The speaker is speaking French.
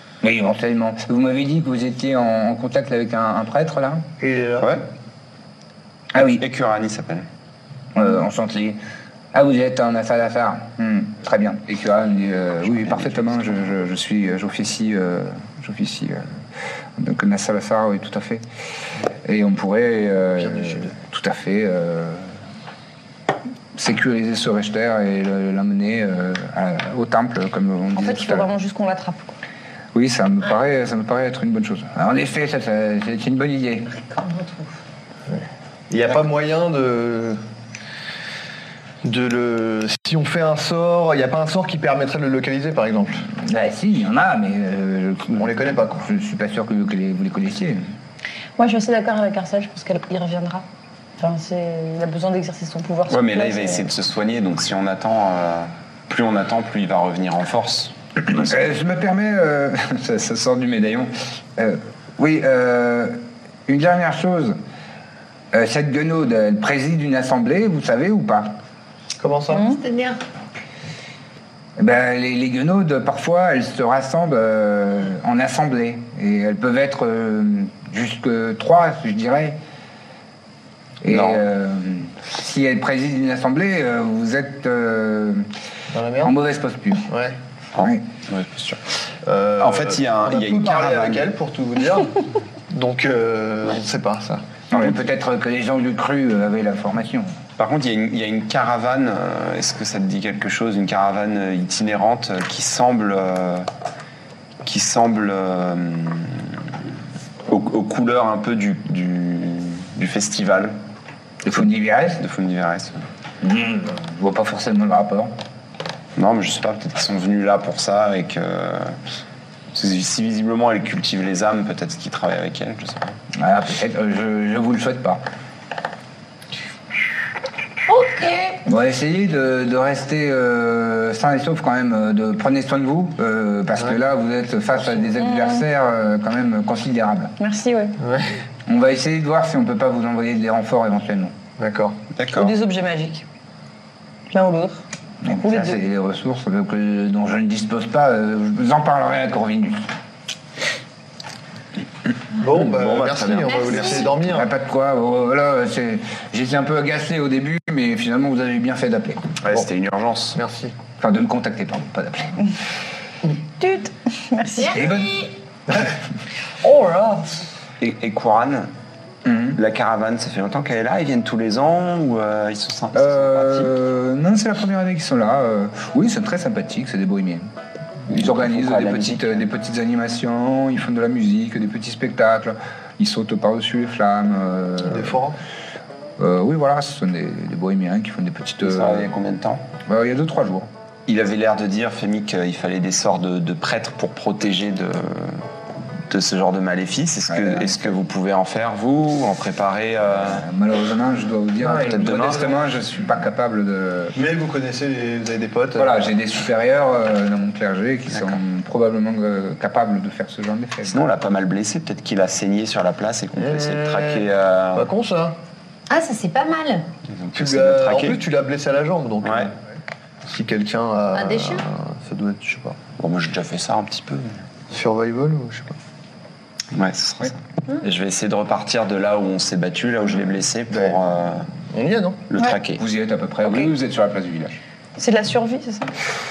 Oui, éventuellement. Vous m'avez dit que vous étiez en, en contact avec un, un prêtre, là Il est là. Ouais Ah oui, Et Kurani s'appelle. euh, enchanté. Ah, vous êtes un Asalafar. Hmm, très bien. Et Kuran dit euh, Oui, parfaitement, je, je, je suis, euh, j'officie, euh, j'officie. euh, donc, un Asalafar, oui, tout à fait. Et on pourrait euh, Bien du Sud. tout à fait euh, sécuriser ce Rechter et le- l'amener euh, à- au temple, comme on En disait fait, il tout faut à l'heure. vraiment juste qu'on l'attrape. quoi. Oui, ça me, paraît, ça me paraît être une bonne chose. Alors, en effet, ça, ça- c'est une bonne idée. Il n'y a pas moyen de. De le. Si on fait un sort, il n'y a pas un sort qui permettrait de le localiser par exemple. Bah, si, il y en a, mais. euh, On les connaît pas quoi. Je ne suis pas sûr que vous que les- vous les connaissiez. Moi, je suis assez d'accord avec Arsène, je pense qu'il reviendra. Enfin, c'est- il a besoin d'exercer son pouvoir. Ouais, sur mais là, il place, va et- essayer de se soigner, donc si on attend, euh, plus on attend, plus il va revenir en force. Euh, je me permets, euh, ça, ça sort du médaillon. Euh, oui, euh, une dernière chose. Euh, cette guenaude, elle préside une assemblée, vous savez ou pas Comment ça Mmh. C'est-à-dire Eh ben, les, les guenaudes, parfois, elles se rassemblent euh, en assemblée. Et elles peuvent être euh, jusque trois, je dirais. Et Non. euh, si elles président une assemblée, euh, vous êtes euh, Dans la en merde mauvaise posture. Ouais. Oui. Ouais, c'est sûr. Euh, En fait, il y a un- on il y a peu une parlé caravane. avec elle pour tout vous dire. Donc euh, on ne sait pas ça. Non, mais peut-être que les gens du cru euh, avaient la formation. Par contre, il y, a une- il y a une caravane, euh, est-ce que ça te dit quelque chose Une caravane euh, itinérante euh, qui semble. euh, qui semble. euh, aux, aux couleurs un peu du, du, du festival Le Fundiviares de Fundiveres. Mmh, je vois pas forcément le rapport. Non, mais je sais pas, peut-être qu'ils sont venus là pour ça et que. Si visiblement elle cultive les âmes, peut-être qu'ils travaillent avec elle, je sais pas. Ah, peut-être, euh, je, je vous le souhaite pas. Ok On va essayer de, de rester euh, sain et sauf quand même, euh, de prenez soin de vous, euh, parce que là vous êtes face à des adversaires euh, quand même considérables. Merci, ouais. Ouais. On va essayer de voir si on peut pas vous envoyer des renforts éventuellement. D'accord. Ou D'accord. des objets magiques. L'un ou l'autre. Donc, Ou les ça, deux. c'est des ressources euh, que- dont je ne dispose pas. euh, je vous en parlerai à Corvinus. Bon, bah, Bon, bah, merci, très bien. on va vous laisser Merci. dormir. hein. Ah, pas de quoi. euh, Voilà, c'est- j'étais un peu agacé au début, mais finalement vous avez bien fait d'appeler. Ouais, Bon. C'était une urgence. Merci. Enfin, de me contacter, pardon, pas d'appeler. Tut Merci. Et bonne- Merci Oh là Et, et Kouran, Mhm. la caravane, ça fait longtemps qu'elle est là, ils viennent tous les ans ou euh, ils sont symp- ils sont sympathiques Euh, non, c'est la première année qu'ils sont là. euh. oui, c'est très sympathique, c'est des bohémiens. Ils Ils organisent font quoi, des de la petites, musique euh, des petites animations, ils font de la musique, des petits spectacles, ils sautent par-dessus les flammes. euh, Des forums. euh, oui, voilà, ce sont des, des bohémiens qui font des petites. euh, Ça, il y a combien de temps bah, il y a 2-3 jours. Il avait l'air de dire, Femi, qu'il fallait des sorts de, de prêtres pour protéger de, de ce genre de maléfice. Est-ce que, Ouais, ouais. est-ce que vous pouvez en faire, vous En préparer euh, Euh, malheureusement, je dois vous dire, Ouais, peut-être demain. modestement, je suis pas capable de. Mais vous connaissez, vous avez des potes. Voilà, euh, j'ai des supérieurs euh, dans mon clergé qui sont probablement euh, capables de faire ce genre d'effet. Sinon, on l'a pas mal blessé. Peut-être qu'il a saigné sur la place et qu'on peut essayer de traquer. euh, Pas con ça. Ah, ça c'est pas mal on peut Tu essayer de l'as- en traquer. plus, tu l'as blessé à la jambe, donc. Ouais. euh, Si quelqu'un a. Un déchet Ça doit être, je sais pas. Bon, moi, j'ai déjà fait ça un petit peu. Survival ou je sais pas. Ouais, ce sera Ouais. ça. Hum. Et je vais essayer de repartir de là où on s'est battu, là où je l'ai blessé, pour Ouais. euh, On y est, non le Ouais. traquer. Vous y êtes à peu près. Ok. Oui, vous êtes sur la place du village. C'est de la survie, c'est ça